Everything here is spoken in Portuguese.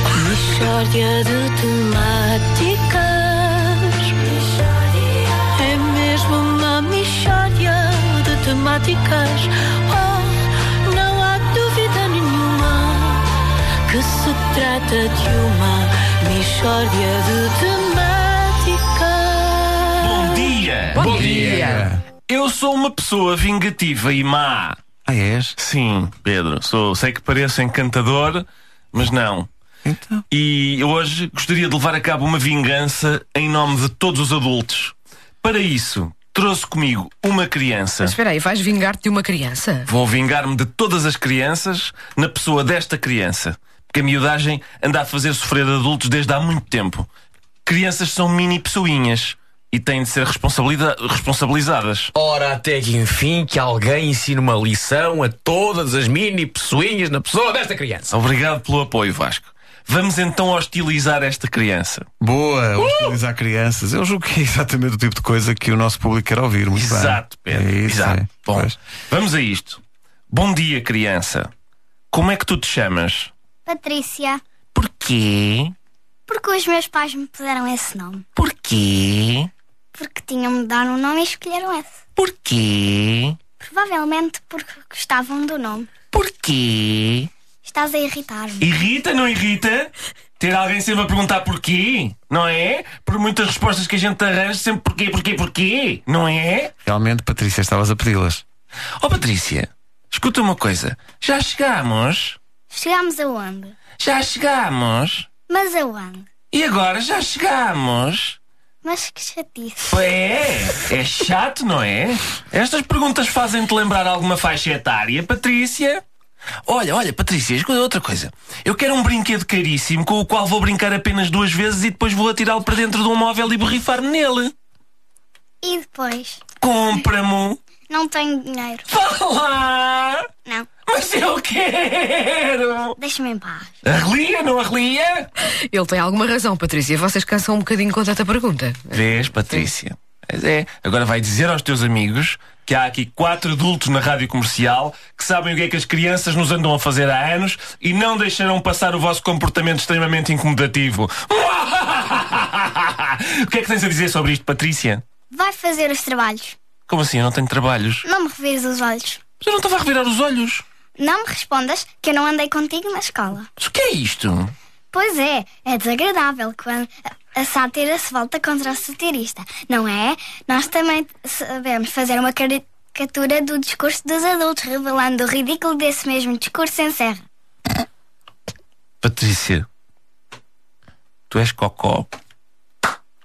Mishória de temáticas. É mesmo uma mishória de temáticas. Oh, não há dúvida nenhuma que se trata de uma mishória de temáticas. Bom dia! Bom dia. Eu sou uma pessoa vingativa e má. Ah, és? Sim, Pedro, sou, sei que pareço encantador, mas não. Então. E hoje gostaria de levar a cabo uma vingança em nome de todos os adultos. Para isso, trouxe comigo uma criança. Mas espera aí, vais vingar-te de uma criança? Vou vingar-me de todas as crianças na pessoa desta criança. Porque a miudagem anda a fazer sofrer adultos desde há muito tempo. Crianças são mini pessoinhas e têm de ser responsabilida- responsabilizadas. Ora, até que enfim que alguém ensine uma lição a todas as mini pessoinhas na pessoa desta criança. Obrigado pelo apoio, Vasco. Vamos então hostilizar esta criança. Uh! Boa, utilizar crianças. Eu julgo que é exatamente o tipo de coisa que o nosso público quer ouvir. Muito bem. Exato, Pedro. É isso, Exato. é. Bom, Pois. vamos a isto. Bom dia, criança. Como é que tu te chamas? Patrícia, Porquê? porque os meus pais me puseram esse nome. Porquê? Porque tinham-me dado um nome e escolheram esse. Porquê? Provavelmente porque gostavam do nome. Porquê? Estás a irritar-me. Irrita, não irrita? Ter alguém sempre a perguntar porquê, não é? Por muitas respostas que a gente arranja, sempre porquê, porquê, porquê, não é? Realmente, Patrícia, estavas a pedi-las. Oh, Patrícia, escuta uma coisa. Já chegámos? Chegámos aonde? Já chegámos? Mas aonde? E agora já chegámos? Mas que chatice. É, é chato, não é? Estas perguntas fazem-te lembrar alguma faixa etária, Patrícia? Olha, olha, Patrícia, escuta outra coisa. Eu quero um brinquedo caríssimo com o qual vou brincar apenas duas vezes e depois vou atirá-lo para dentro de um móvel e borrifar-me nele. E depois? Compra-mo. Não tenho dinheiro. um. Vá lá! Não. Mas eu quero! Deixa-me em paz. Arrelia, não arrelia? Ele tem alguma razão, Patrícia. Vocês cansam um bocadinho com tanta pergunta. Vês, Patrícia? Mas é, agora vai dizer aos teus amigos que há aqui quatro adultos na rádio comercial que sabem o que é que as crianças nos andam a fazer há anos e não deixarão passar o vosso comportamento extremamente incomodativo. O que é que tens a dizer sobre isto, Patrícia? Vai fazer os trabalhos. Como assim? Eu não tenho trabalhos. Não me revires os olhos. Mas eu não estava a revirar os olhos. Não me respondas que eu não andei contigo na escola. Mas o que é isto? Pois é, é desagradável quando a, a sátira se volta contra o satirista, não é? Nós também sabemos fazer uma caricatura do discurso dos adultos, revelando o ridículo desse mesmo discurso em serra. Patrícia, tu és cocó.